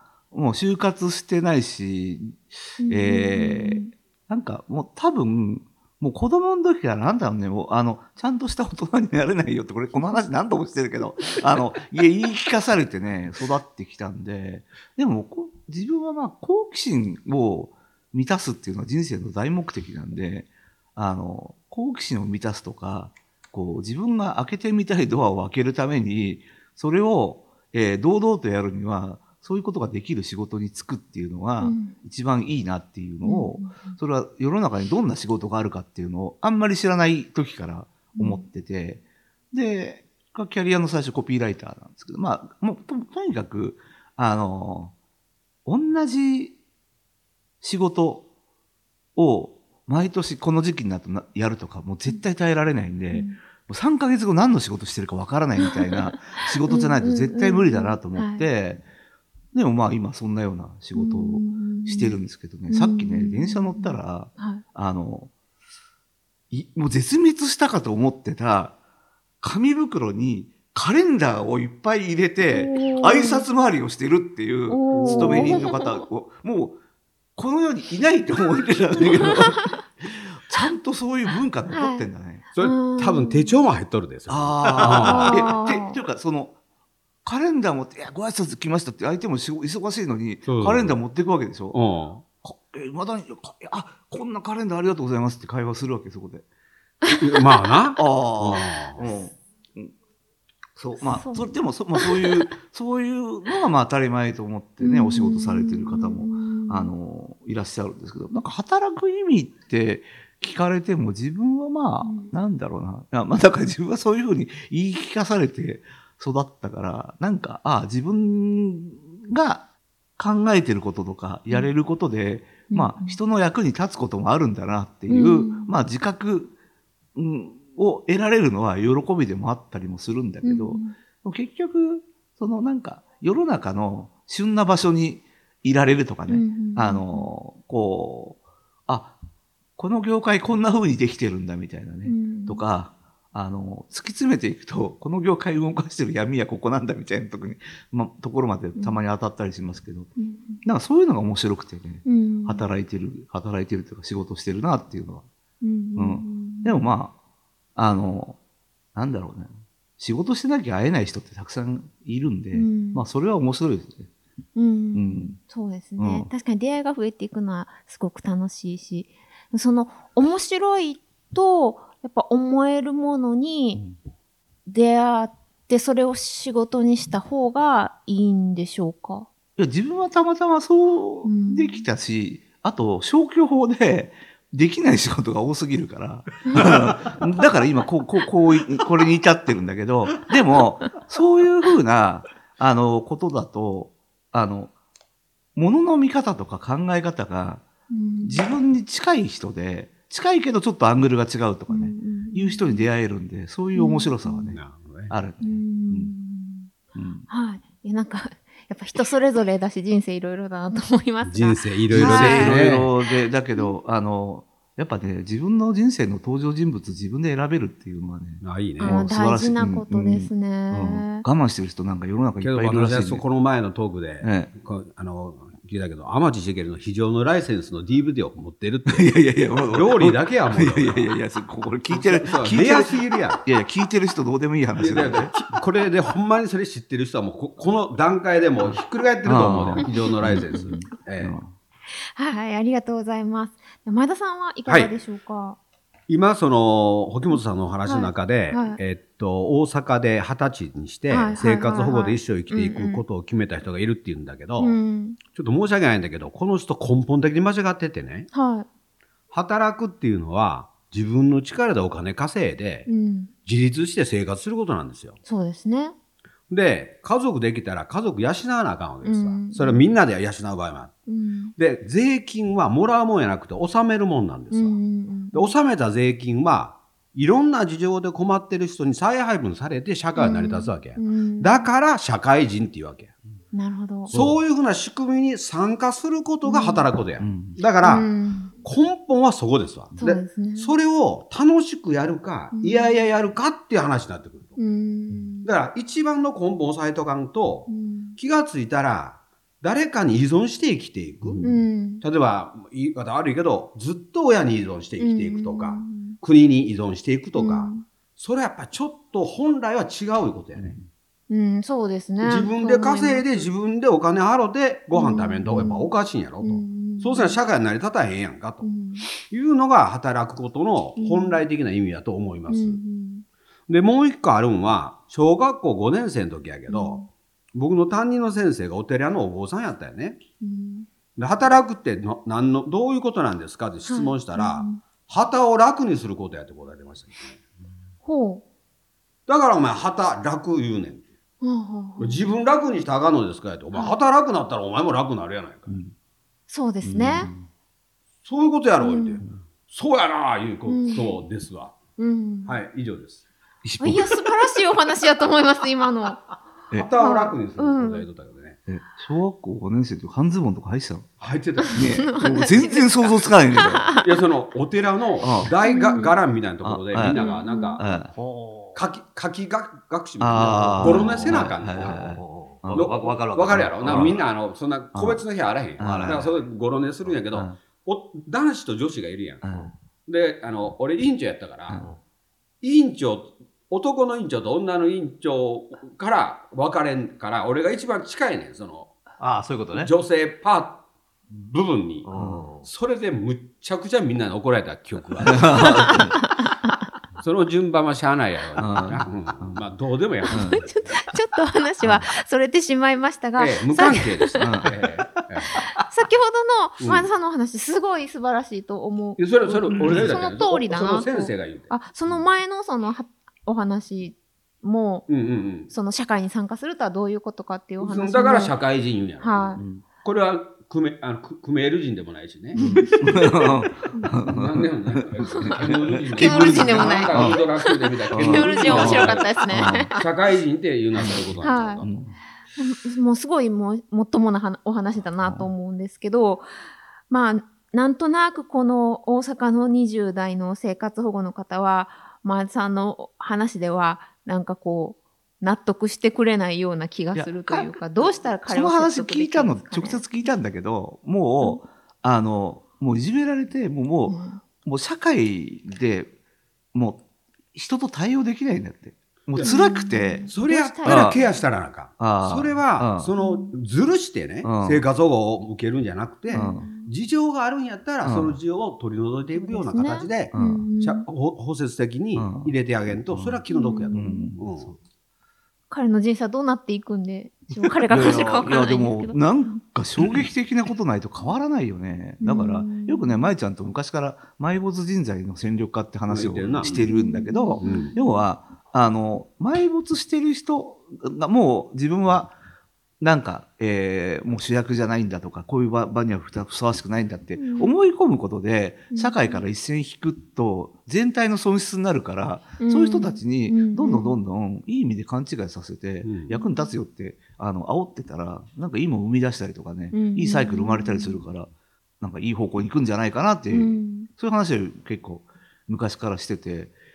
うん。もう就活してないし、えーなんかもう多分、もう子供の時からなんだろうね、もうあの、ちゃんとした大人になれないよって、これこの話何度もしてるけど、あの、いや、言い聞かされてね、育ってきたんで、でも自分はまあ好奇心を満たすっていうのは人生の大目的なんで、あの、好奇心を満たすとか、こう、自分が開けてみたいドアを開けるために、それを、えー堂々とやるには、そういうことができる仕事に就くっていうのがうん。一番いいなっていうのを、うんそれは世の中にどんな仕事があるかっていうのをあんまり知らない時から思ってて、で、キャリアの最初コピーライターなんですけど、まあ、もうととにかく、あの、同じ仕事を毎年この時期になるとなやるとか、もう絶対耐えられないんで、うん。もう3ヶ月後何の仕事してるかわからないみたいな仕事じゃないと絶対無理だなと思って、でもまあ今そんなような仕事をしてるんですけどね、うんさっきね、電車乗ったら、はい。あの、いもう絶滅したかと思ってた紙袋にカレンダーをいっぱい入れて、挨拶回りをしてるっていう勤め人の方を、もう、この世にいないと思ってたんだけど、ちゃんとそういう文化残ってんだね。それうん。多分手帳も入っとるですよ。ああ。え、て、というか、その、カレンダー持って、いや、ご挨拶来ましたって相手もし忙しいのに、カレンダー持っていくわけでしょ？うかえ、まだに、かあ、こんなカレンダーありがとうございますって会話するわけ、そこで。ん。まあな。あうん。うんそう、まあ、それでもそ、まあ、そういう、そういうのがまあ当たり前と思ってね、お仕事されてる方も、あの、いらっしゃるんですけど、なんか働く意味って聞かれても自分はまあ、うんなんだろうな。まあ、だから自分はそういうふうに言い聞かされて育ったから、なんか、ああ、自分が考えてることとか、やれることで、うん。まあ、人の役に立つこともあるんだなっていう、うん。まあ、自覚、うんを得られるのは喜びでもあったりもするんだけど、結局、そのなんか、世の中の旬な場所にいられるとかね、あの、こう、あ、この業界こんな風にできてるんだみたいなね、とか、あの、突き詰めていくと、この業界動かしてる闇はここなんだみたいなとこに、ま、ところまでたまに当たったりしますけど、なんかそういうのが面白くてね、働いてる、働いてるというか仕事してるなっていうのは。うん。でもまあ、あの、なんだろうね。仕事してなきゃ会えない人ってたくさんいるんで、うん。まあそれは面白いですね。うん。うん。そうですね、うん。確かに出会いが増えていくのはすごく楽しいしその面白いとやっぱ思えるものに出会ってそれを仕事にした方がいいんでしょうか？いや、自分はたまたまそうできたし、あと消去法で できない仕事が多すぎるから、だから今こう、こう、こうい、これに至ってるんだけど、でも、そういうふうな、あの、ことだと、あの、物の見方とか考え方が自分に近い人で、近いけどちょっとアングルが違うとかね、いう人に出会えるんで、そういう面白さはね、なるほどね。ある。ね。うん。うん。はい。いやなんかやっぱ人それぞれだし人生いろいろだなと思います。が人生いろいろでい。いろいね。ろで、だけど、あの、やっぱね、自分の人生の登場人物自分で選べるっていうのはね、あ、いいね。大事なことですね、うん。我慢してる人なんか世の中いっぱいいるらしい、ね。私はそこの前のトークで、え。こうあの聞いたけど天地茂の非常のライセンスの DVD を持ってるって。いやいやいや、料理だけはもういやいやいやいや、そこれ聞いてる、そう聞いてる。レア。すぎるやん。いやいや、聞いてる人どうでもいい話だよね。これでほんまにそれ知ってる人はもうここの段階でもうひっくり返ってると思うね非常のライセンス。ええ。うんはいありがとうございます。前田さんはいかがでしょうか、今その保本さんのお話の中で、はい。はい。えっと大阪で二十歳にして生活保護で一生生きていうんうんくことを決めた人がいるっていうんだけど、うん。ちょっと申し訳ないんだけどこの人根本的に間違っててね。は働くっていうのは自分の力でお金稼いでい、うん、自立して生活することなんですよ。そうですねで家族できたら家族養わなあかんわけですわ。うんそれはみんなで養う場合もある。うんで税金はもらうもんやなくて納めるもんなんですわ。うんで納めた税金はいろんな事情で困ってる人に再配分されて社会は成り立つわけや。うんだから社会人っていうわけや。なるほどそういうふうな仕組みに参加することが働くことや。うんだから、うん根本はそこですわ。そうですねそれを楽しくやるか、うんいやいややるかっていう話になってくるだから一番の根本を押さえとかんとう、ん気がついたら誰かに依存して生きていく。うん例えば、言い方悪いけど、ずっと親に依存して生きていくとか、うん国に依存していくとか、うんそれはやっぱちょっと本来は違うことやね。うん、そうですね。自分で稼いで自分分でお金払ってご飯食べんとやっぱおかしいんやろと。そうせな社会に成り立たへんやんかとうんいうのが働くことの本来的な意味だと思います。うんで、もう一個あるんは、小学校5年生の時やけど、僕の担任の先生がお寺のお坊さんやったよね。うんで、働くっての、なんの、どういうことなんですかって質問したら、はいうん旗を楽にすることやって答えてましたね。ほだからお前、旗楽言うねん。う。ほうほうほう自分楽にしたらあかんのですかやって。お前、旗楽なったらお前も楽になるやないか。そうですね。そういうことやろ、うん言うて。そうやな、いうことですわ。うん。はい、以上です。いや、素晴らしいお話やと思います、今の。え。旗を楽にすることや言うとったけどね。え、小学校5年生で半ズボンとか履いてたの？入ってた。よねもう全然想像つかないんだいや、その、お寺の大が伽藍みたいなところで、あみんなが、なんか、書き、書きが学習みたいな。ゴロ寝せなあかんわわかる。わかるやろ？みんな、あの、そんな個別の日あらへん。だうんから、それゴロ寝するんやけど、うんお男子と女子がいるやん。うんで、あの、俺委員長やったから、うん委員長、男の委員長と女の委員長から分かれんから、俺が一番近いねん、その、ああ、そういうことね。女性パー部分に。うんそれでむっちゃくちゃみんなに怒られた記憶がある。その順番はしゃあないやろな。うんまあ、どうでもや る。ちょっと話はそれてしまいましたが、ええ無関係です。えええ先ほうんどの前田さんのお話、すごい素晴らしいと思う。えそれ、その通りだなとその先生が言うて。あ、その前のそのはお話も、うんうんその社会に参加するとはどういうことかっていうお話。だから社会人言うんやろ。はいうんこれはクメあのククメール人でもないしね。なんでもない。ケムル人でもないケムル人面白かったですね。社会人っていうのはそういうことなんだうと。んもうすごいもうもっともなはお話だなと思うんですけど、まあなんとなくこの大阪の20代の生活保護の方は前田さんの話ではなんかこう納得してくれないような気がするというかどうしたら彼をその話説得聞いたのできるんですかね直接聞いたんだけどもう、あのもういじめられてもうもう,、うん。もう社会でもう人と対応できないんだって。もう辛くて、それやったらケアしたらなあか。それは、うん。その、ずるしてねうん、生活保護を受けるんじゃなくてう、ん事情があるんやったら、うん。その事情を取り除いていくような形で、包摂的に入れてあげんと、うん。それは気の毒やと。思う。彼の人生はどうなっていくんでしょう彼がどうしてかわからないんですけど。いやでもなんか衝撃的なことないと変わらないよね。だからうんよくね舞ちゃんと昔から埋没人材の戦力化って話をしてるんだけど、うん。要はあの埋没してる人がもう自分はなんか、えーもう主役じゃないんだとかこういう場場にはふたふさわしくないんだってうん。思い込むことでうん。社会から一線引くと全体の損失になるから、うん。そういう人たちにうん。どんどんどんどんいい意味で勘違いさせてうん。役に立つよってあの煽ってたらなんかいいもん生み出したりとかねうん。いいサイクル生まれたりするからなんかいい方向に行くんじゃないかなっていううん。そういう話を結構昔からしてて